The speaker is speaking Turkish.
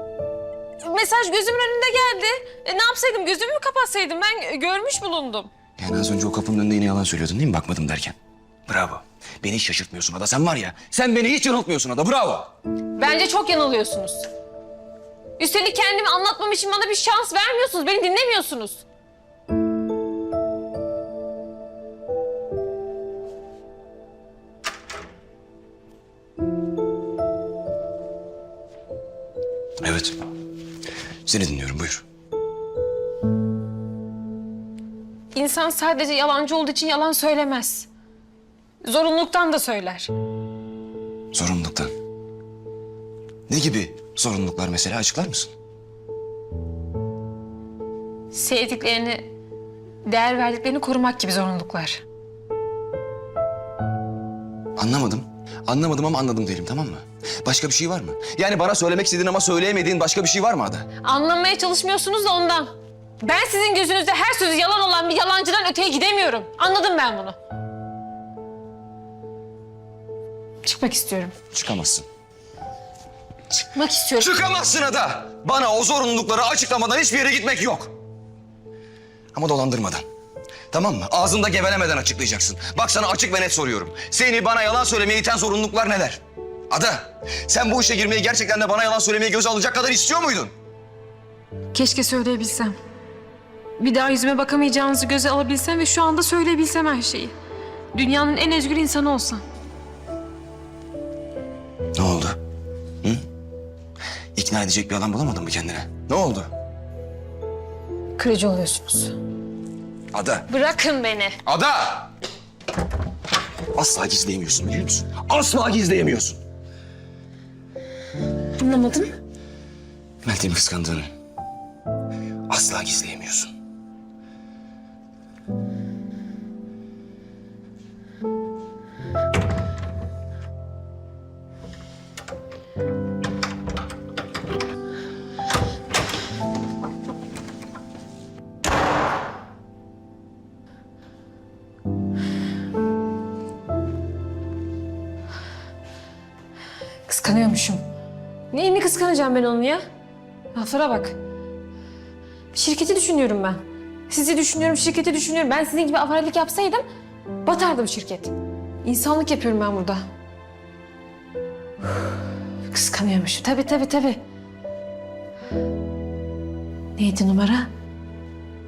Mesaj gözümün önünde geldi. E, ne yapsaydım? Gözümü mü kapatsaydım? Ben e, görmüş bulundum. Yani az önce o kapının önünde yine yalan söylüyordun değil mi bakmadım derken? Bravo. Beni hiç şaşırtmıyorsun Ada. Sen var ya, sen beni hiç yanıltmıyorsun Ada. Bravo. Bence çok yanılıyorsunuz. Üstelik kendimi anlatmam için bana bir şans vermiyorsunuz. Beni dinlemiyorsunuz. Evet. Seni dinliyorum, buyur. İnsan sadece yalancı olduğu için yalan söylemez. Zorunluluktan da söyler. Sorumluluktan. Ne gibi sorumluluklar mesela açıklar mısın? Sevdiklerini, değer verdiklerini korumak gibi zorunluluklar. Anlamadım. Anlamadım ama anladım diyelim tamam mı? Başka bir şey var mı? Yani bana söylemek istediğin ama söyleyemediğin başka bir şey var mı Ada? Anlamaya çalışmıyorsunuz da ondan. Ben sizin gözünüzde her sözü yalan olan bir yalancıdan öteye gidemiyorum. Anladım ben bunu. Çıkmak istiyorum. Çıkamazsın. Çıkmak istiyorum. Çıkamazsın Ada. Bana o zorunlulukları açıklamadan hiçbir yere gitmek yok. Ama dolandırmadan. Tamam mı? Ağzında gevelemeden açıklayacaksın. Bak sana açık ve net soruyorum. Seni bana yalan söylemeye iten zorunluluklar neler? Ada, sen bu işe girmeyi gerçekten de bana yalan söylemeyi göze alacak kadar istiyor muydun? Keşke söyleyebilsem. Bir daha yüzüme bakamayacağınızı göze alabilsem ve şu anda söyleyebilsem her şeyi. Dünyanın en özgür insanı olsam. Ne oldu? Hı? İkna edecek bir alan bulamadın mı kendine? Ne oldu? Kırıcı oluyorsunuz. Ada, Bırakın beni. Ada! Asla gizleyemiyorsun biliyor musun? Asla gizleyemiyorsun. Anlamadım. Meltem'i kıskandığını asla gizleyemiyorsun. edeceğim ben onu ya? Laflara bak. Şirketi düşünüyorum ben. Sizi düşünüyorum, şirketi düşünüyorum. Ben sizin gibi avaralık yapsaydım batardım şirket. İnsanlık yapıyorum ben burada. Kıskanıyormuş. Tabii tabii tabii. Neydi numara?